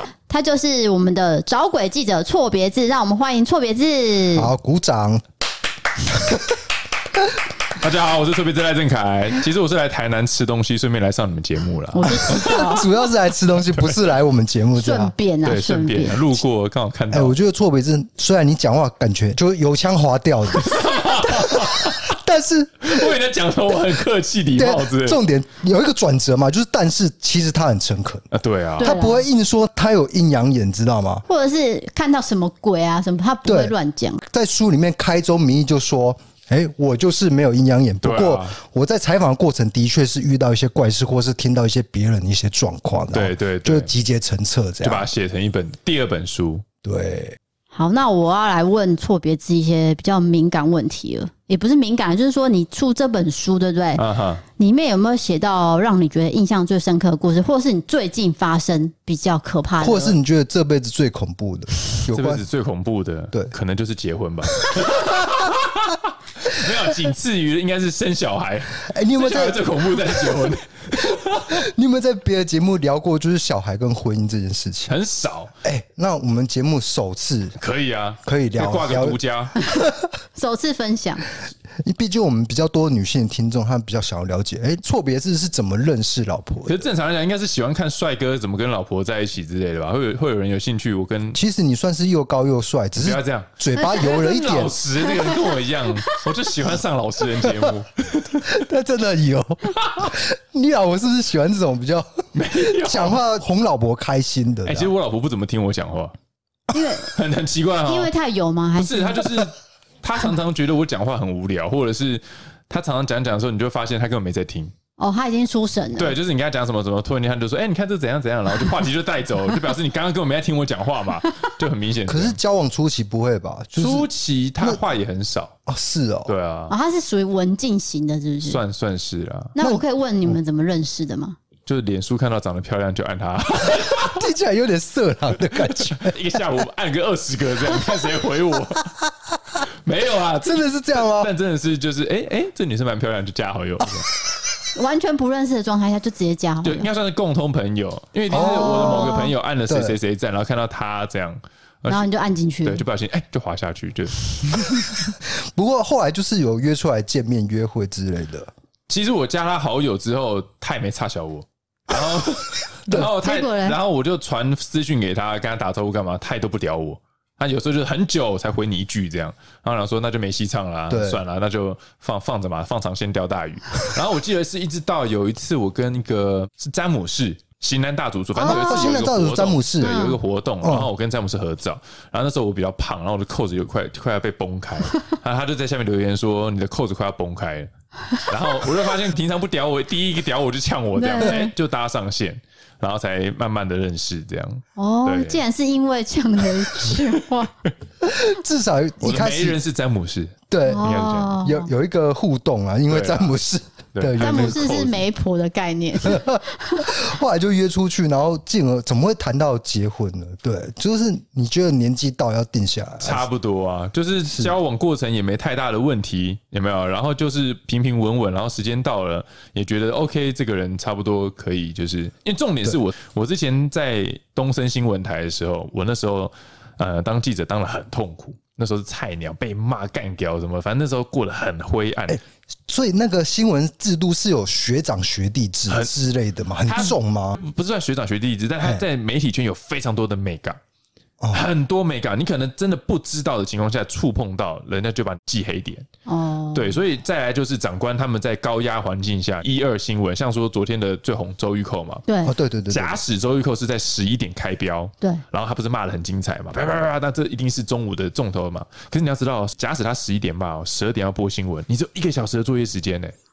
他就是我们的找鬼记者错别字，让我们欢迎错别字。好，啊鼓掌。 大家好，我是特别之赖郑凯。其实我是来台南吃东西，顺便来上你们节目啦。嗯我是知道，主要是来吃东西，不是来我们节目这顺样。便啊，对，顺顺便便。路过刚好看哎、到我，觉得错别字，虽然你讲话感觉就油腔滑调的， 但是我以为讲说我很客气礼貌之对，类的重点有一个转折嘛，就是但是其实他很诚恳，啊，对啊对，他不会硬说他有阴阳眼，知道吗？或者是看到什么鬼啊什么，他不会对乱讲。在书里面开宗明义就说。哎、我就是没有阴阳眼，不对啊过我在采访的过程的确是遇到一些怪事，或是听到一些别人的一些状况，然后对对就对集结成册这就把它样。写成一本第二本书。对，好，那我要来问错别字一些比较敏感问题了，也不是敏感，就是说你出这本书，对不哎对？啊哈，里面有没有写到让你觉得印象最深刻的故事，或者是你最近发生比较可怕的？或者是你觉得这辈子最恐 怖的有这辈关子最恐怖的，对可能就是结 婚吧。没有，仅次于应该是生小孩。哎、你有没有生小孩在最恐怖在结婚， 你有没有在别的节目聊过，就是小孩跟婚姻这件事情？很少。哎、那我们节目首次，可以啊，可以聊挂个聊独家。首次分享，毕竟我们比较多女性听众，她们比较想要了解，哎、错别字是怎么认识老婆可的？是正常来讲，应该是喜欢看帅哥怎么跟老婆在一起之类的吧？会有会有人有兴趣？我跟其实你算是又高又帅，只不是要这样，嘴巴油了一点 老，实，这个人跟我一样， 我就喜欢上老实人节目。 他真的油。你老婆是不是喜欢这种比较讲话哄老婆开心的哎、？其实我老婆不怎么听我讲话，因为很很奇怪哈、哦因为太油吗？还不是她就是她常常觉得我讲话很无聊，或者是她常常讲讲的时候，你就会发现她根本没在听。哦，他已经出神了。对，就是你跟她讲什么什么，突然间她就说：“哎、你看这怎样怎样。”然 后就话题就带走，就表示你刚刚根本没在听我讲话 嘛，就很明显。可是交往初期不会吧？就是舒淇她话也很少，哦，是哦，对啊哦，，他是属于文静型的，是不是？算算是啦、那我可以问你们怎么认识的吗？就是脸书看到长得漂亮就按她， 听起来有点色狼的感觉，一个下午按个二十个这样，看谁回 我。没有啊，真的是这样哦吗？ 但真的是就是，哎、哎、这女生蛮漂亮，就加好友，完全不认识的状态下就直接加好就友应，该算是共同朋友，因为一定是我的某个朋友按了谁谁谁赞，然后看到她这样，而然后且你就按进去了对，就不小心哎、就滑下去，就不过后来就是有约出来见面、约会之类的。其实我加她好友之后，她也没差小我。然 后，然后她，结果嘞然后我就传私讯给她，跟她打招呼干嘛？她也都不屌我。她有时候就是很久才回你一句这样，然后我说那就没戏唱啦，对算了，那就放放着嘛，放长线钓 大鱼。然后我记得是一直到有一次我跟一个是詹姆士。型男大主厨，反正有一次哦有一型个男大主活动詹姆士哦对，嗯有一个活动，然后我跟詹姆士合照，然后那时候我比较胖，然后我的扣子就快快要被崩 开，然后他就在下面留言说你的扣子快要崩开了，然后我就发现平常不屌我，第一个屌我就呛我这样，对哎，就搭上线，然后才慢慢的认识这样，哦，对竟然是因为这样的一句话至少我一的开媒人始是詹姆士，对该是这样哦。有有一个互动啊，因为对啊詹姆斯对的詹原姆因，斯是媒婆的概念，后来就约出去，然后进而怎么会谈到结婚呢？对，就是你觉得年纪到要定下来，差不多啊，就是交往过程也没太大的问题，有没有？然后就是平平稳稳，然后时间到了也觉得 OK，这个人差不多可以，就是因为重点是我我之前在东森新闻台的时候，我那时候呃当记者当的很痛苦，那时候是菜鸟被骂干掉什么，反正那时候过得很灰暗。所以那个新闻制度是有学长学弟制之类的嘛，很他嗯重吗？不是算学长学弟制，但他哎在媒体圈有非常多的美感，哦很多美感，你可能真的不知道的情况下触碰到，人家就把你记黑点。哦，对，所以再来就是长官他们在高压环境下，一二新闻，像说昨天的最红周玉蔻嘛，对哦，对对对对，假使周玉蔻是在十一点开标，对然后他不是骂的很精彩嘛，啪啪啪，那这一定是中午的重头嘛。可是你要知道，假使他十一点骂，哦十二点要播新闻，你只有一个小时的作业时间呢、哦